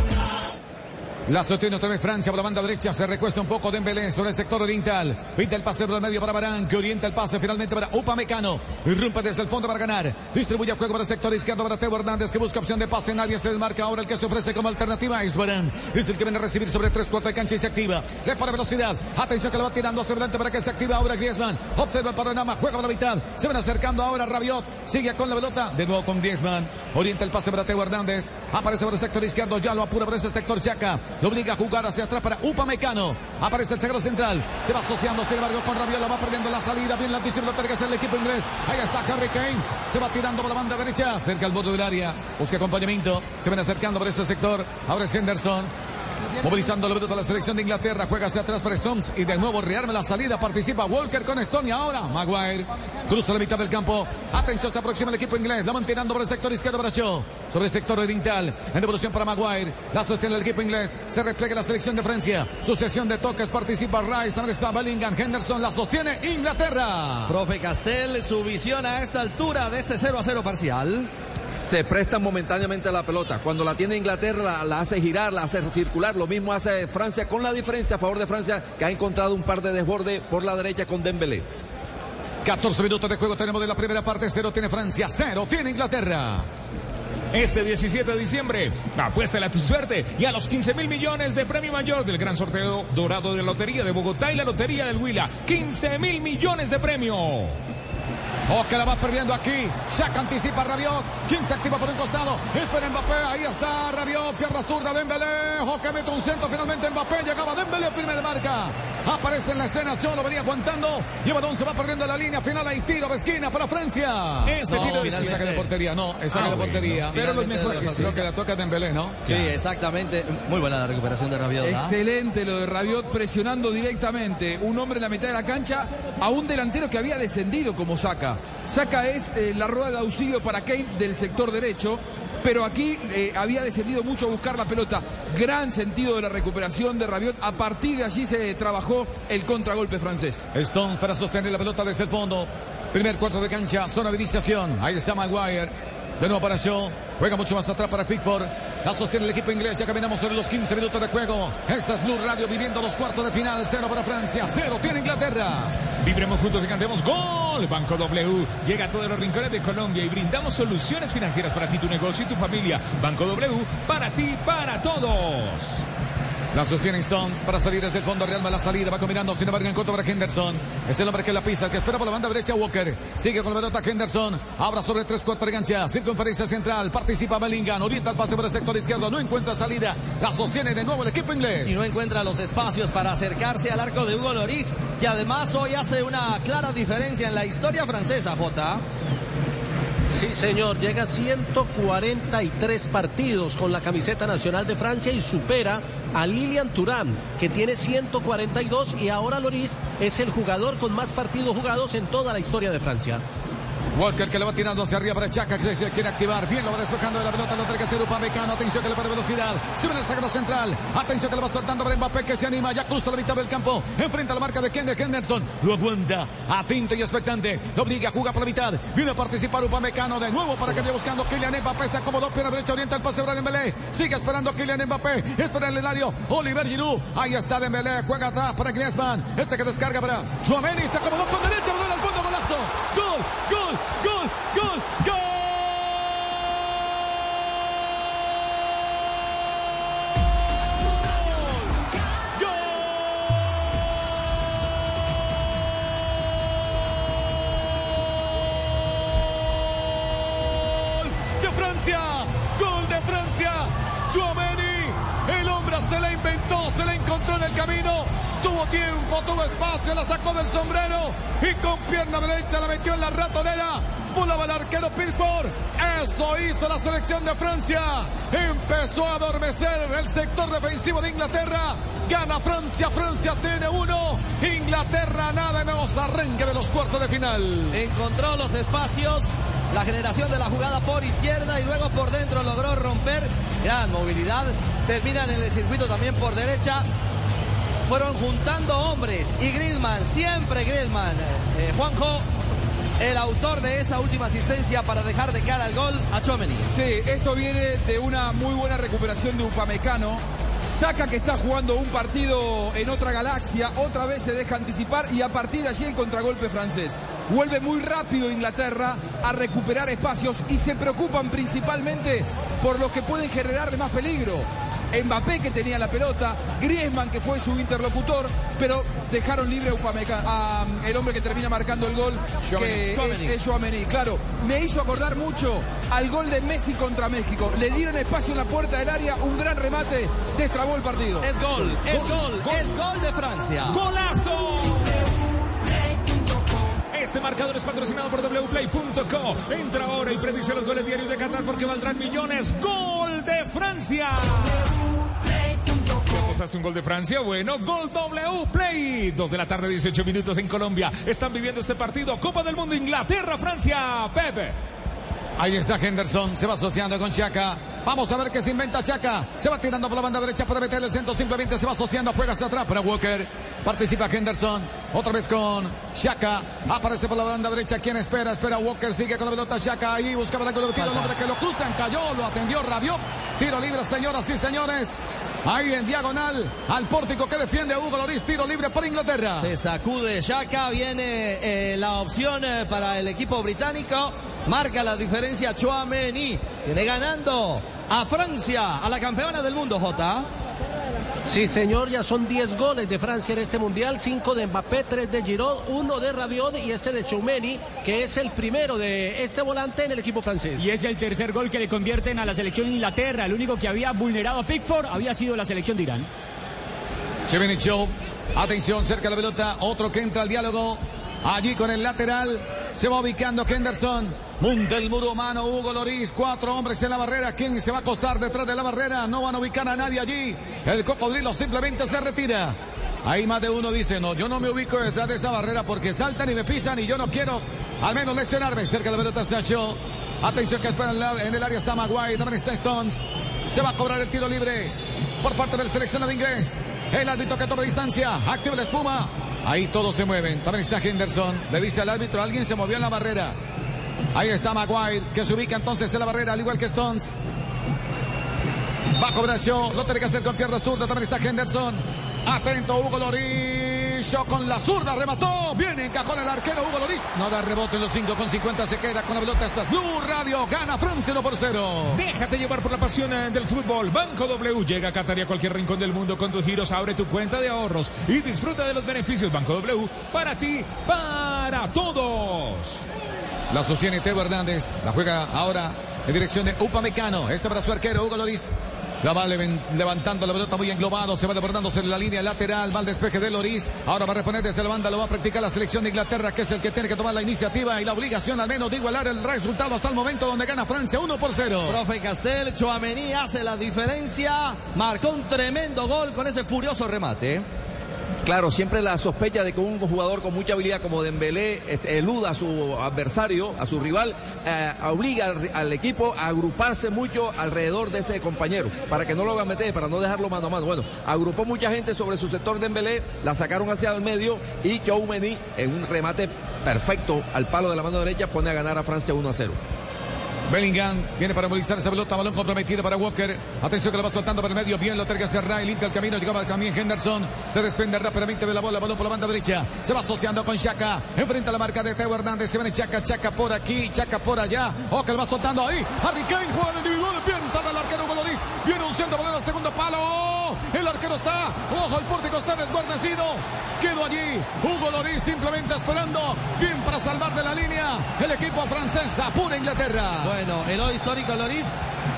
La sostiene otra vez Francia por la banda derecha. Se recuesta un poco Dembélé sobre el sector oriental. Pinta el pase por el medio para Barán, que orienta el pase finalmente para Upamecano. Irrumpe desde el fondo para ganar. Distribuye el juego para el sector izquierdo para Teo Hernández, que busca opción de pase. Nadie se desmarca. Ahora el que se ofrece como alternativa es Barán. Es el que viene a recibir sobre tres cuartos de cancha y se activa. Le para velocidad. Atención que le va tirando hacia adelante para que se active ahora Griezmann. Observa el panorama. Juega para la mitad. Se van acercando ahora Rabiot. Sigue con la pelota. De nuevo con Griezmann. Orienta el pase para Teo Hernández. Aparece por el sector izquierdo. Ya lo apura por ese sector Chaca. Lo obliga a jugar hacia atrás para Upamecano. Aparece el sagro central. Se va asociando, sin embargo, con Rabiot. Va perdiendo la salida. Bien la que es el equipo inglés. Ahí está Harry Kane. Se va tirando por la banda derecha. Cerca al borde del área. Busca acompañamiento. Se ven acercando por ese sector. Ahora es Henderson. Movilizando la pelota a la selección de Inglaterra. Juega hacia atrás para Stones. Y de nuevo rearme la salida. Participa Walker con Stone. Y ahora Maguire. Cruza la mitad del campo. Atención, se aproxima el equipo inglés. La mantenando por el sector izquierdo para. Sobre el sector oriental. En devolución para Maguire. La sostiene el equipo inglés. Se replega la selección de Francia. Sucesión de toques. Participa Rice. También está Bellingham. Henderson la sostiene Inglaterra. Profe Castel, su visión a esta altura de este 0 a 0 parcial. Se prestan momentáneamente a la pelota. Cuando la tiene Inglaterra, la, hace girar, la hace circular. Lo mismo hace Francia, con la diferencia a favor de Francia, que ha encontrado un par de desborde por la derecha con Dembélé. 14 minutos de juego tenemos de la primera parte. Cero tiene Francia, cero tiene Inglaterra. Este 17 de diciembre, apuéstale a tu suerte y a los 15 mil millones de premio mayor del gran sorteo dorado de la Lotería de Bogotá y la Lotería del Huila. 15 mil millones de premio. O que la va perdiendo aquí. Saca anticipa Rabiot. ¿Quién se activa por un costado? Espera Mbappé. Ahí está Rabiot. Pierna zurda Dembélé. O que mete un centro finalmente Mbappé. Llegaba Dembélé primer de marca. Aparece en la escena. Yo lo venía aguantando. Lleva Don se va perdiendo la línea final. Hay tiro de esquina para Francia. Este tiro de esquina. saque de portería. No, es saque Ah, de bueno. portería. Pero los mejores- Creo que la toca Dembélé, ¿no? Sí, exactamente. Muy buena la recuperación de Rabiot. ¿ah? Excelente lo de Rabiot presionando directamente un hombre en la mitad de la cancha a un delantero que había descendido como Saca. Saca es eh, la rueda de auxilio para Kane del sector derecho, pero aquí eh, había descendido mucho a buscar la pelota. Gran sentido de la recuperación de Rabiot. A partir de allí se trabajó el contragolpe francés. Stone para sostener la pelota desde el fondo. Primer cuarto de cancha, zona de iniciación. Ahí está Maguire. De nuevo para Shaw. Juega mucho más atrás para Pickford. La sostiene el equipo inglés. Ya caminamos sobre los 15 minutos de juego. Esta es Blue Radio viviendo los cuartos de final. Cero para Francia, cero tiene Inglaterra. Vibremos juntos y cantemos gol. Banco W llega a todos los rincones de Colombia y brindamos soluciones financieras para ti, tu negocio y tu familia. Banco W, para ti, para todos. La sostiene Stones para salir desde el fondo. Realma la salida. Va combinando. Sin embargo, en contra para Henderson. Es el hombre que la pisa. Que espera por la banda derecha. Walker. Sigue con la pelota Henderson. Abra sobre tres cuartos de gancha. Circunferencia central. Participa Bellingham. Orienta el pase por el sector izquierdo. No encuentra salida. La sostiene de nuevo el equipo inglés. Y no encuentra los espacios para acercarse al arco de Hugo Loris, que además hoy hace una clara diferencia en la historia francesa, Jota. Sí, señor, llega a 143 partidos con la camiseta nacional de Francia y supera a Lilian Thuram, que tiene 142 y ahora Loris es el jugador con más partidos jugados en toda la historia de Francia. Walker que le va tirando hacia arriba para Chaca, que se quiere activar. Bien, lo va despejando de la pelota, lo tiene que hacer Upamecano. Atención que le pone velocidad. Sube el sagrado central. Atención que le va soltando para Mbappé que se anima. Ya cruza la mitad del campo. Enfrenta la marca de Ken de Henderson. Lo aguanta. Atento y expectante. Lo obliga a jugar por la mitad. Viene a participar Upamecano de nuevo para que vaya buscando Kylian Mbappé. Se acomodó pierna derecha, orienta el pase para Dembélé. Sigue esperando a Kylian Mbappé. Espera el Hilario. Oliver Giroud. Ahí está Dembélé. Juega atrás para Griezmann. Este que descarga para Chouameni. Se acomodó por derecha. Tiempo, tuvo espacio, la sacó del sombrero y con pierna derecha la metió en la ratonera, volaba el arquero Pickford, eso hizo la selección de Francia, empezó a adormecer el sector defensivo de Inglaterra, gana Francia, Francia tiene uno, Inglaterra nada en los arranque de los cuartos de final. Encontró los espacios, la generación de la jugada por izquierda y luego por dentro logró romper. Gran movilidad. Terminan en el circuito también por derecha. Fueron juntando hombres y Griezmann, siempre Griezmann. Eh, Juanjo, el autor de esa última asistencia para dejar de cara al gol a Chomeni. Sí, esto viene de una muy buena recuperación de Upamecano. Saca que está jugando un partido en otra galaxia, otra vez se deja anticipar y a partir de allí el contragolpe francés. Vuelve muy rápido Inglaterra a recuperar espacios y se preocupan principalmente por los que pueden generarle más peligro. Mbappé que tenía la pelota, Griezmann que fue su interlocutor, pero dejaron libre a Upamecano, a um, el hombre que termina marcando el gol, que es, es Tchouaméni. Claro, me hizo acordar mucho al gol de Messi contra México. Le dieron espacio en la puerta del área, un gran remate, destrabó el partido. Es gol, es gol, es gol de Francia. ¡Golazo! Este marcador es patrocinado por wplay.co. Entra ahora y predice los goles diarios de Qatar porque valdrán millones. ¡Gol de Francia! ¿Cómo hace un gol de Francia? Bueno, Gol W Play. Dos de la tarde, 18 minutos en Colombia. Están viviendo este partido. Copa del Mundo, Inglaterra, Francia. Pepe. Ahí está Henderson, se va asociando con Chaca. Vamos a ver qué se inventa Chaca. Se va tirando por la banda derecha para meter el centro. Simplemente se va asociando, juega hacia atrás para Walker. Participa Henderson. Otra vez con Chaca. Aparece por la banda derecha. ¿Quién espera? Espera Walker. Sigue con la pelota Chaca. Ahí buscaba el ángulo tiro. El hombre que lo cruzan. Cayó, lo atendió, rabió. Tiro libre, señoras y señores. Ahí en diagonal al pórtico que defiende Hugo Loris. Tiro libre para Inglaterra. Se sacude Shaka, viene eh, la opción eh, para el equipo británico. Marca la diferencia Chouameni. Viene ganando a Francia, a la campeona del mundo, Jota. Sí, señor, ya son 10 goles de Francia en este mundial, 5 de Mbappé, 3 de Giroud, 1 de Rabiot y este de Choumeni, que es el primero de este volante en el equipo francés. Y es el tercer gol que le convierten a la selección de Inglaterra. El único que había vulnerado a Pickford había sido la selección de Irán. Chevini Show. Atención, cerca de la pelota. Otro que entra al diálogo. Allí con el lateral. Se va ubicando Henderson. Monta el muro humano. Hugo Loris. Cuatro hombres en la barrera. ¿Quién se va a acostar detrás de la barrera? No van a ubicar a nadie allí. El cocodrilo simplemente se retira. Ahí más de uno dice, no, yo no me ubico detrás de esa barrera porque saltan y me pisan y yo no quiero al menos lesionarme. Cerca de la pelota Sacho. Atención que espera en el área está Maguire, también está Stones. Se va a cobrar el tiro libre por parte del seleccionado inglés. El árbitro que toma distancia, activa la espuma. Ahí todos se mueven. También está Henderson. Le dice al árbitro, alguien se movió en la barrera. Ahí está Maguire, que se ubica entonces en la barrera, al igual que Stones. Va a cobrar Shaw, lo tiene que hacer con piernas zurda. También está Henderson. Atento Hugo. Shaw con la zurda, remató. Viene, encajó en el arquero Hugo Loris. No da rebote en los 5 con 50. Se queda con la pelota. Hasta Blue Radio. Gana Francia 1 por 0. Déjate llevar por la pasión eh, del fútbol. Banco W llega a Qatar y a cualquier rincón del mundo con tus giros. Abre tu cuenta de ahorros y disfruta de los beneficios. Banco W para ti, para todos. La sostiene Teo Hernández. La juega ahora en dirección de Upamecano. Este para su arquero Hugo Loris. La va levantando la pelota muy englobado. Se va desbordándose en la línea lateral. Va al despeje de Loris. Ahora va a reponer desde la banda. Lo va a practicar la selección de Inglaterra, que es el que tiene que tomar la iniciativa y la obligación, al menos, de igualar el resultado hasta el momento donde gana Francia 1 por 0. Profe Castel, Chouameni hace la diferencia. Marcó un tremendo gol con ese furioso remate. Claro, siempre la sospecha de que un jugador con mucha habilidad como Dembélé este, eluda a su adversario, a su rival, eh, obliga al, equipo a agruparse mucho alrededor de ese compañero, para que no lo hagan meter, para no dejarlo mano a mano. Bueno, agrupó mucha gente sobre su sector Dembélé, la sacaron hacia el medio y Choumeni en un remate perfecto al palo de la mano derecha pone a ganar a Francia 1 a 0. Bellingham viene para movilizar esa pelota, balón comprometido para Walker. Atención que lo va soltando por el medio, bien lo terga hacia Ray, limpia el camino, llegaba también Henderson. Se desprende rápidamente de la bola, balón por la banda derecha. Se va asociando con Chaca, enfrenta la marca de Teo Hernández. Se viene Chaca, Chaca por aquí, Chaca por allá. Lo va soltando ahí. Harry Kane, jugada individual, bien salva el arquero Loris. Viene un centro, balón al segundo palo. El arquero está, ojo, el pórtico está desguarnecido. Quedó allí Hugo Loris simplemente esperando. Bien para salvar de la línea el equipo francés, pura Inglaterra. Bueno, el hoy histórico Loris,